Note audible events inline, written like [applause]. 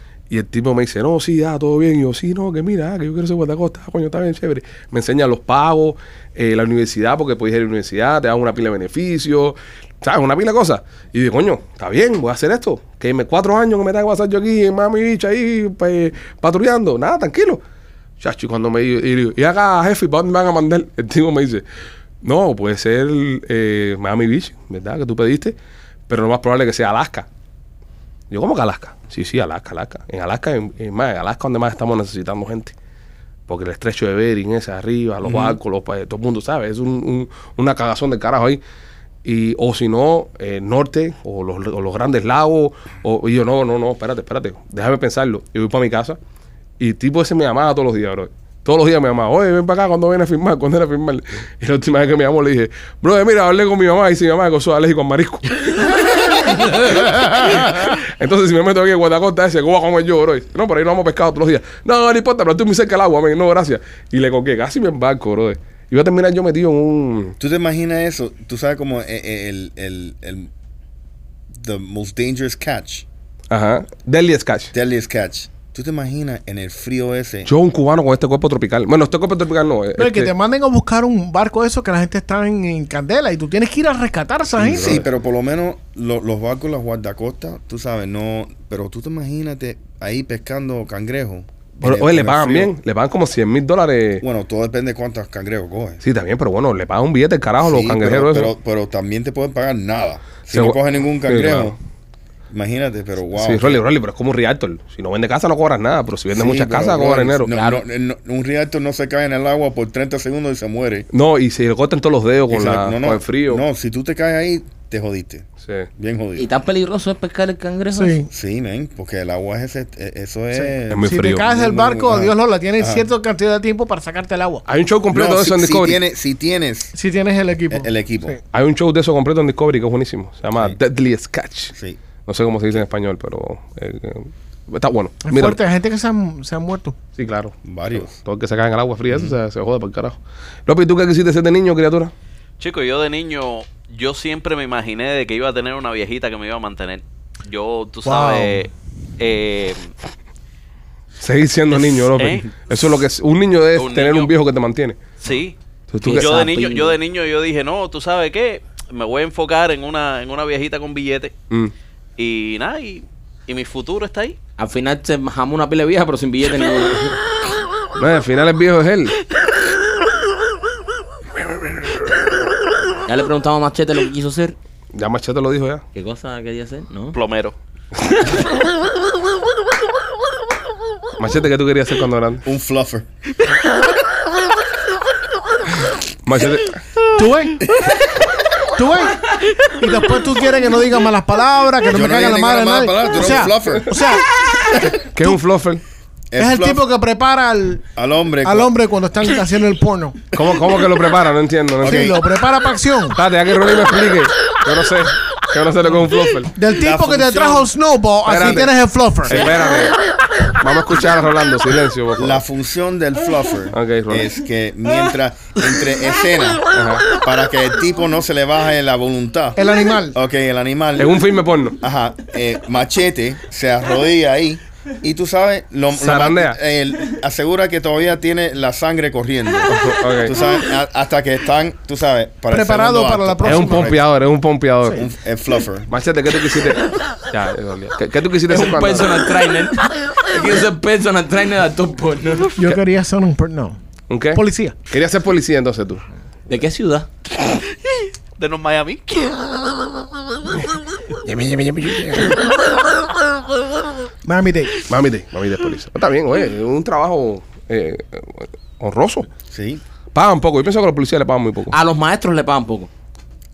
Y el tipo me dice, no, sí, ah, todo bien. Y yo, sí, no, que mira, ah, que yo quiero ser guardacosta, Ah, coño, está bien, chévere. Me enseña los pagos, eh, la universidad, porque puedes ir a la universidad, te dan una pila de beneficios, ¿sabes? Una pila de cosas. Y digo, coño, está bien, voy a hacer esto. Que me cuatro años que me tengo que pasar yo aquí, en mami bicha, ahí, pe- patrullando. Nada, tranquilo. Chacho, y cuando me digo, y, digo, "Y acá, jefe, ¿para dónde me van a mandar? El tipo me dice, no, puede ser eh, Miami Beach, ¿verdad? Que tú pediste, pero lo más probable es que sea Alaska. Yo, ¿cómo que Alaska? Sí, sí, Alaska, Alaska. En Alaska, en, en más, en Alaska donde más estamos necesitando gente. Porque el estrecho de Bering, ese arriba, los barcos, los, pa- eh, todo el mundo sabe, es un, un- una cagazón de carajo ahí. Y, o si no, eh, norte, o los, o los grandes lagos, o y yo, no, no, no, espérate, espérate, déjame pensarlo. Y voy para mi casa, y el tipo ese me llamaba todos los días, bro. Todos los días me llamaba, oye, ven para acá cuando viene a firmar, cuando viene a firmar. Y la última vez que me llamó le dije, bro, mira, hablé con mi mamá y dice mi mamá que soy alérgico al marisco. [laughs] Entonces, si me meto aquí en Guatacosta, ese ¿cómo voy a comer yo, bro. No, por ahí no vamos pescado todos los días. No, no, no importa, pero estoy muy cerca del agua, men. No, gracias. Y le coqué, casi me embarco, bro. Iba a terminar yo metido en un. ¿Tú te imaginas eso? Tú sabes como el, el, el, el- the most dangerous catch, Ajá. Deadly Sketch. deadliest catch. ¿Tú te imaginas en el frío ese? Yo, un cubano con este cuerpo tropical. Bueno, este cuerpo tropical no. No, y este- que te manden a buscar un barco de esos que la gente está en, en candela y tú tienes que ir a rescatar a esa gente. sí, pero por lo menos lo- los barcos, las guardacostas, tú sabes, no. Pero tú te imagínate ahí pescando cangrejos. Pero, En el- oye, le en el pagan frío. bien. Le pagan como 100 mil dólares. Bueno, todo depende de cuántos cangrejos coges. Sí, también, pero bueno, le pagan un billete, carajo, los Sí, cangrejeros. pero, esos. pero, pero también te pueden pagar nada. Si Se- no coges ningún sí, cangrejo, claro. imagínate, pero wow. Sí, Rolly, Rolly, pero es como un realtor. Si no vende casa, no cobras nada. Pero si vende Sí, muchas pero, casas, cobras dinero. brother, no, Claro. no, no, un rialto no se cae en el agua por 30 segundos y se muere. No, y se le cortan todos los dedos con, la, Exacto. no, no, con el frío. No, si tú te caes ahí, te jodiste. Sí. Bien Y jodido. tan peligroso es pescar el cangrejo. Sí. Sí, men, porque el agua es ese, eh, eso es... Es muy si frío. te caes del Muy, barco, muy- Dios Lola, tienes ajá. cierta cantidad de tiempo para sacarte el agua. Hay un show completo No, de si, eso en si Discovery. tienes, si tienes e, Si tienes el equipo. el, el equipo. Sí. Hay un show de eso completo en Discovery que es buenísimo. Se llama Deadly Sketch. Sí. No sé cómo se dice en español, pero eh, eh, está bueno. Es Míralo. fuerte, hay gente que se han, se han muerto. Sí, claro. Varios. Todo el que se cae en el agua fría, eso se, se jode por el carajo. López, ¿tú qué quisiste ser de niño, criatura? Chico, yo de niño, yo siempre me imaginé de que iba a tener una viejita que me iba a mantener. Yo, tú sabes, eh, Seguir siendo Es- niño, López. ¿eh? Eso es lo que es. Un niño es Un tener niño. un viejo que te mantiene. sí. Entonces, ¿tú Yo qué- de Zapín. niño, yo de niño, yo dije, no, tú sabes qué, me voy a enfocar en una, en una viejita con billete Mm. y nada, y, y mi futuro está ahí. Al final se jamó una pila de vieja, pero sin billete ninguno. No, al final el viejo es él. ya le preguntamos a Machete lo que quiso ser. Ya Machete lo dijo ya. ¿Qué cosa quería hacer? ¿No? Plomero. Machete, ¿qué tú querías ser cuando grande? Un fluffer. Machete, ¿Tú ves? ¿Tú ves? Y después tú quieres que no digas malas palabras, que no Yo me no caigan dije la madre. ninguna a nadie. mala palabra, tú o, eres sea, un fluffer. o [laughs] sea, ¿qué es un fluffer? es el tipo que prepara al, Al hombre. al hombre cuando están haciendo el porno. ¿Cómo, ¿Cómo que lo prepara? No entiendo. No Ok. Sí, entiendo. lo prepara para acción. Espérate, ya que Rolly me explique. Yo no sé. Yo no sé lo que es un fluffer. Del La tipo que te función- trajo Snowball, así Espérate. tienes el fluffer. Espérame. Vamos a escuchar a Rolando. Silencio, por favor. La función del fluffer Ok, Rolando. es que mientras entre escenas, Ajá. para que el tipo no se le baje la voluntad. El animal. Ok, el animal. En un filme porno. Ajá, eh, machete, se arrodilla ahí. Y tú sabes, lo, lo Zarandea. ma- el- asegura que todavía tiene la sangre corriendo. Ok. Tú sabes, a- hasta que están, tú sabes, para el Preparado segundo para la acto. Es un Próximo pompeador, es un pompeador. Un- el fluffer. Machete, ¿qué tú quisiste? Ya, ya dolió. ¿Qué, qué tú quisiste Es hacer un cuando- personal trainer. Quiero ser personal trainer de actor porno. Yo quería ser un porno. ¿Un qué? Policía. Querías ser policía entonces tú. ¿De qué ciudad? De los Miami. Miami Dade. Mami de, mami de policía. Está bien, oye, es un trabajo eh, honroso. Sí. Pagan poco. [laughs] Yo pienso que a los policías le pagan muy poco. A los maestros le pagan poco.